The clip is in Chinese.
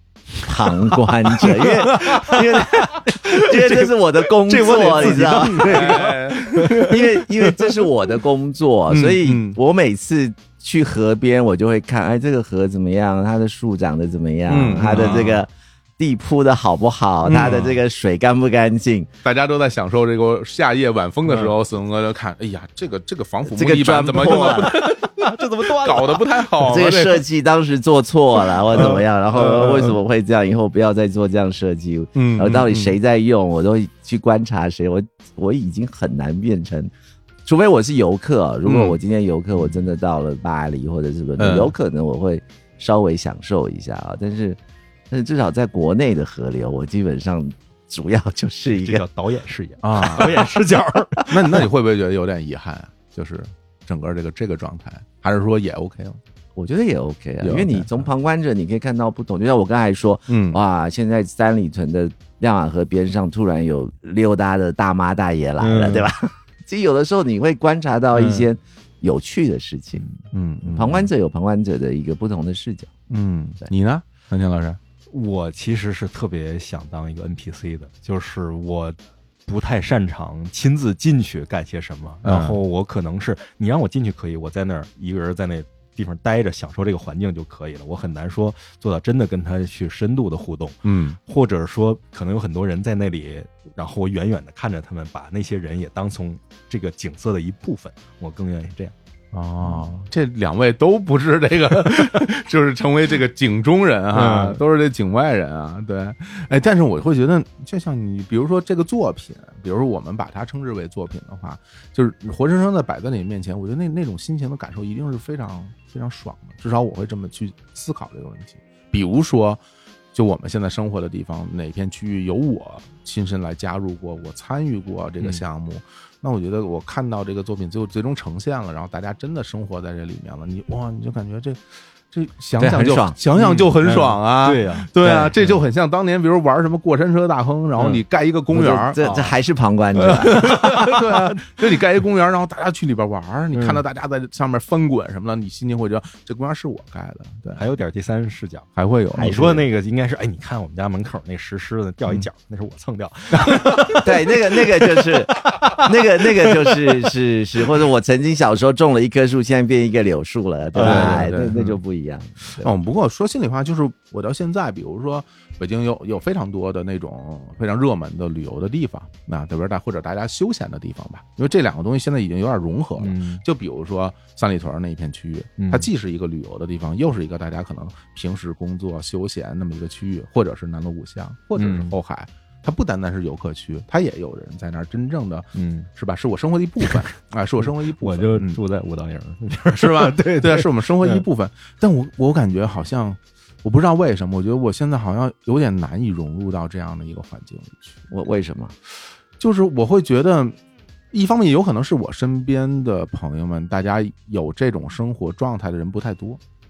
旁观者，因为 因为因为这是我的工作，你知道吗？ 因为因为这是我的工作，嗯所以嗯我每次去河边，我就会看，哎，这个河怎么样？它的树长得怎么样？嗯它的这个地铺的好不好？嗯它的这个水干不干净？大家都在享受这个夏夜晚风的时候，子龙哥就看，哎呀，这个这个防腐木嗯呃这个地板砖啊怎么啊破这么不了，这怎么 断搞得不太好啊？ 这个这设计当时做错 了，或怎么样？然后嗯为什么会这样？以后不要再做这样设计。嗯然后呃到底谁在用，我都会去观察谁。我我已经很难变成，除非我是游客。如果我今天游客，我真的到了巴黎或者是伦敦，嗯有可能我会稍微享受一下啊。但是，但是至少在国内的河流，我基本上主要就是一这叫个导演 视野，啊？导演视角。那那你会不会觉得有点遗憾啊？就是整个这个这个状态，还是说也 OK 了？我觉得也 OK 啊，也因为 OK，你从旁观者你可以看到不同。就像我刚才说，嗯哇，现在三里屯的亮马河边上突然有溜达的大妈大爷来了，嗯对吧？ 其实有的时候你会观察到一些有趣的事情，嗯，嗯旁观者有旁观者的一个不同的视角。嗯对，你呢，南青老师？我其实是特别想当一个 NPC 的，就是我不太擅长亲自进去干些什么，嗯然后我可能是你让我进去可以，我在那儿一个人在那地方待着，享受这个环境就可以了。我很难说做到真的跟他去深度的互动，嗯或者说可能有很多人在那里，然后我远远的看着他们，把那些人也当从这个景色的一部分，我更愿意这样。哦，这两位都不是这 个，就是成为这个井中人啊，嗯都是这井外人啊。对，哎，但是我会觉得，就像你，比如说这个作品，比如说我们把它称之为作品的话，就是活生生的摆在你面前，我觉得那那种心情的感受一定是非常非常爽的。至少我会这么去思考这个问题。比如说，就我们现在生活的地方哪片区域有我亲身来加入过，我参与过这个嗯项目，那我觉得我看到这个作品最后最终呈现了，然后大家真的生活在这里面了，你哇，你就感觉这这想对想很就爽想想就很爽啊，对呀、对啊，对嗯这就很像当年比如玩什么过山车大亨，然后你盖一个公园儿，这这这啊还是旁 观者，对啊，就你盖一公园，然后大家去里边玩儿，你看到大家在上面翻滚什么的，你心情会觉得这公园是我盖的，对，还有点第三视角。还会有你说那个应该是，哎，你看我们家门口那石狮子掉一角，那是我蹭掉。对，那个那个就是，那个那个就是是是，或者我曾经小时候种了一棵树，现在变一个柳树了，对吧？哎对对那那嗯就不一样。对哦，不过说心里话，就是我到现在，比如说北京有有非常多的那种非常热门的旅游的地方，那特别是大或者大家休闲的地方吧，因为这两个东西现在已经有点融合了。嗯就比如说三里屯那一片区域，嗯它既是一个旅游的地方，又是一个大家可能平时工作休闲那么一个区域，或者是南锣鼓巷，或者是嗯后海。它不单单是游客区，它也有人在那儿真正的嗯，是吧？是我生活的一部 分啊，是我生活的一部我分。就嗯住在五道营， 是吧？对对，是我们生活一嗯部分。但我我感觉好像，我不知道为什么，我觉得我现在好像有点难以融入到这样的一个环境里去。我为什么？就是我会觉得，一方面有可能是我身边的朋友们，大家有这种生活状态的人不太多。